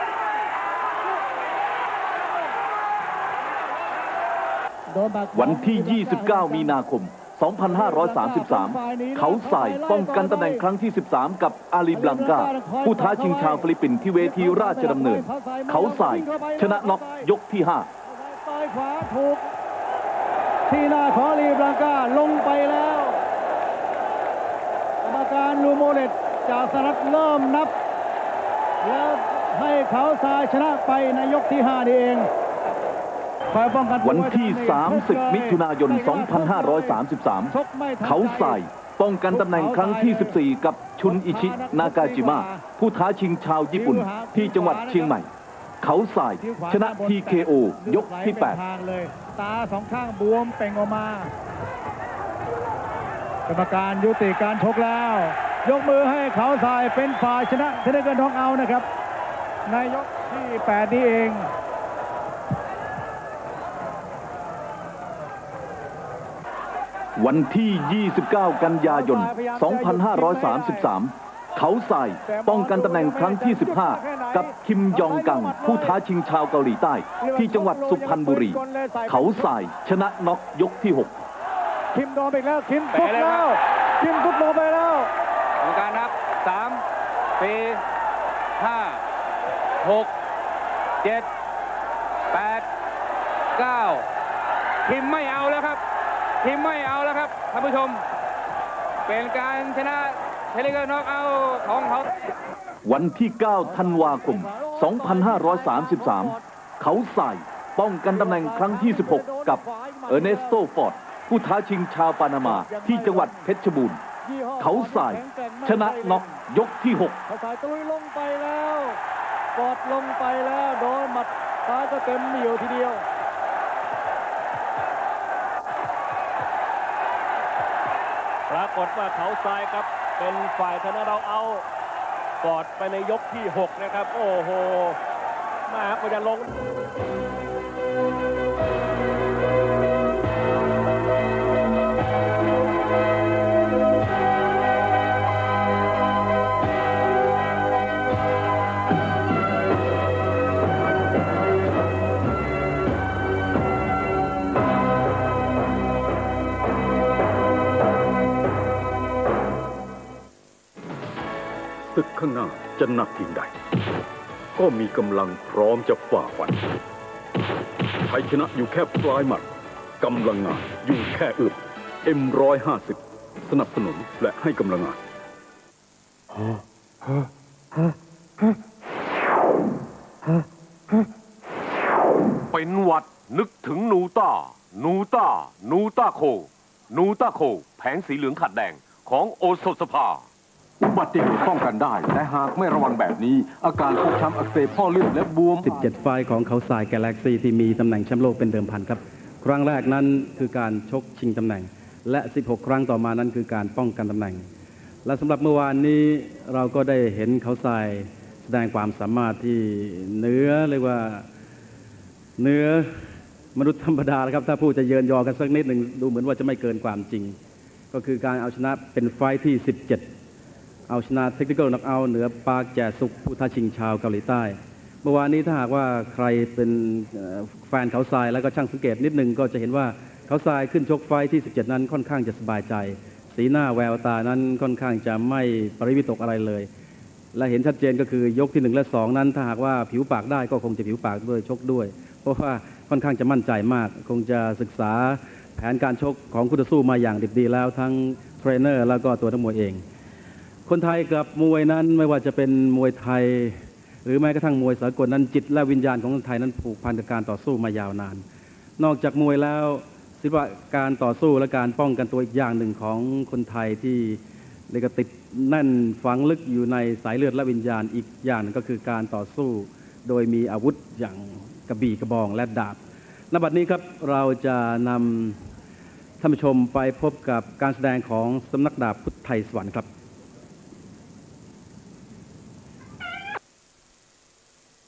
โดนบักวันที่ 29 มีนาคม 2533 เขาสายป้องกันตำแหน่งครั้งที่ 13 กับอาลีบลังกา ผู้ท้าชิงชาวฟิลิปปินส์ที่เวทีราชดำเนิน เขาสายชนะน็อกยกที่5ต่อยขวาถูก ที่หน้าขอรีบลังกาลงไปแล้ว กรรมการลูโมเลตจากสหรัฐเริ่มนับ แล้วให้เขาทรายชนะไปในยกที่ 5 นี่เอง วันที่ 30 มิถุนายน 2533 เขาใส่ป้องกันตำแหน่งครั้งที่ 14 กับชุนอิชิ นากาจิมะ ผู้ท้าชิงชาวญี่ปุ่นที่จังหวัดเชียงใหม่ เขาใส่ชนะ TKO ยกที่ทางเลยตาสองข้างบวมเป่งออกมากรรมการยุติการชกแล้ว ยกมือให้เขาทรายเป็นฝ่ายชนะเทนเกินทองเอานะครับ ในยกที่ 8 นี้เอง วันที่ 29 กันยายน 2533 เขาใส่ป้องกันตำแหน่งครั้งที่ 15 กับคิมยองกัง ผู้ท้าชิงชาวเกาหลีใต้ ที่จังหวัดสุพรรณบุรี เขาใส่ชนะน็อกยกที่ 6 คิมโดนไปอีกแล้วคิมทุบแล้ว คิมทุบลงไปแล้วกสี่ห้าหกเจ็ดแปดเก้าทีมไม่เอาแล้วครับ ทีมไม่เอาแล้วครับท่านผู้ชม เป็นการชนะเทเลกน็อกเอาท์ของเขาวันที่ 9 ธันวาคม 2533 เขาใส่ป้องกันตำแหน่งครั้งที่ 16 กับเออร์เนสโตฟอร์ด ผู้ท้าชิงชาวปานามาที่จังหวัดเพชรบูรณ์ เขาใส่ชนะน็อกยกที่ 6 เขาสายตุยลงไปแล้วกดลงไปแล้วโดนหมัดซ้ายก็เต็มเหนียวทีเดียวากฏว่าเขาทรายครับ เป็นฝ่ายชนะเราเอาปอดไปในยกที่ 6 นะครับ โอ้โห มาก็จะลง ศึกข้างหน้าจะหนักเพียงใด ก็มีกำลังพร้อมจะฝ่าฟันชัยชนะอยู่แค่ปลายหมัดกำลังงานอยู่แค่อึบเอ็มร้อยห้าสิบสนับสนุนและให้กำลังงานเป็นหวัดนึกถึงนูต้า นูต้า นูต้าโค นูต้าโค แผงสีเหลืองขัดแดงของโอสถสภา อุบัติเหตุป้องกันได้ แต่หากไม่ระวังแบบนี้ อาการฟกช้ำอักเสบข้อเลือดและบวม 17 ไฟล์ของเขาทรายกลเล็กซี่ที่มีตำแหน่งแชมป์โลกเป็นเดิมพันครับ ครั้งแรกนั้นคือการชกชิงตำแหน่ง และ 16 ครั้งต่อมานั้นคือการป้องกันตำแหน่ง และสำหรับเมื่อวานนี้เราก็ได้เห็นเขาทรายแสดงความสามารถที่เหนือเรียกว่าเหนือมนุษย์ธรรมดาครับถ้าพูดจะเยินยอกันสักนิดหนึ่งดูเหมือนว่าจะไม่เกินความจริง ก็คือการเอาชนะเป็นไฟที่ 17 เอาชนะเทคนิคอลนักเอาเหนือปาร์คแจสุกผู้ท้าชิงชาวเกาหลีใต้ เมื่อวานนี้ถ้าหากว่าใครเป็นแฟนเขาทรายแล้วก็ช่างสังเกตนิดนึงก็จะเห็นว่าเขาทรายขึ้นชกไฟที่ 17 นั้นค่อนข้างจะสบายใจ สีหน้าแววตานั้นค่อนข้างจะไม่ปริวิตกอะไรเลย และเห็นชัดเจนก็คือยกที่หนึ่งและสองนั้น ถ้าหากว่าผิวปากได้ก็คงจะผิวปากด้วยชกด้วย เพราะว่าค่อนข้างจะมั่นใจมาก คงจะศึกษาแผนการชกของคู่ต่อสู้มาอย่างดิบดีแล้วทั้งเทรนเนอร์แล้วก็ตัวนักมวยเอง คนไทยกับมวยนั้นไม่ว่าจะเป็นมวยไทย หรือแม้กระทั่งมวยสากลนั้นจิตและวิญญาณของคนไทยนั้นผูกพันกับการต่อสู้มายาวนาน นอกจากมวยแล้วศิลปะการต่อสู้และการป้องกันตัวอีกอย่างหนึ่งของคนไทยที่เรียกติดแน่นฝังลึกอยู่ในสายเลือดและวิญญาณอีกอย่างนึงก็คือการต่อสู้โดยมีอาวุธอย่างกระบี่กระบองและดาบณบัดนี้ครับเราจะนำท่านผู้ชมไปพบกับการแสดงของสำนักดาบพุทธไทยสวรรค์ครับ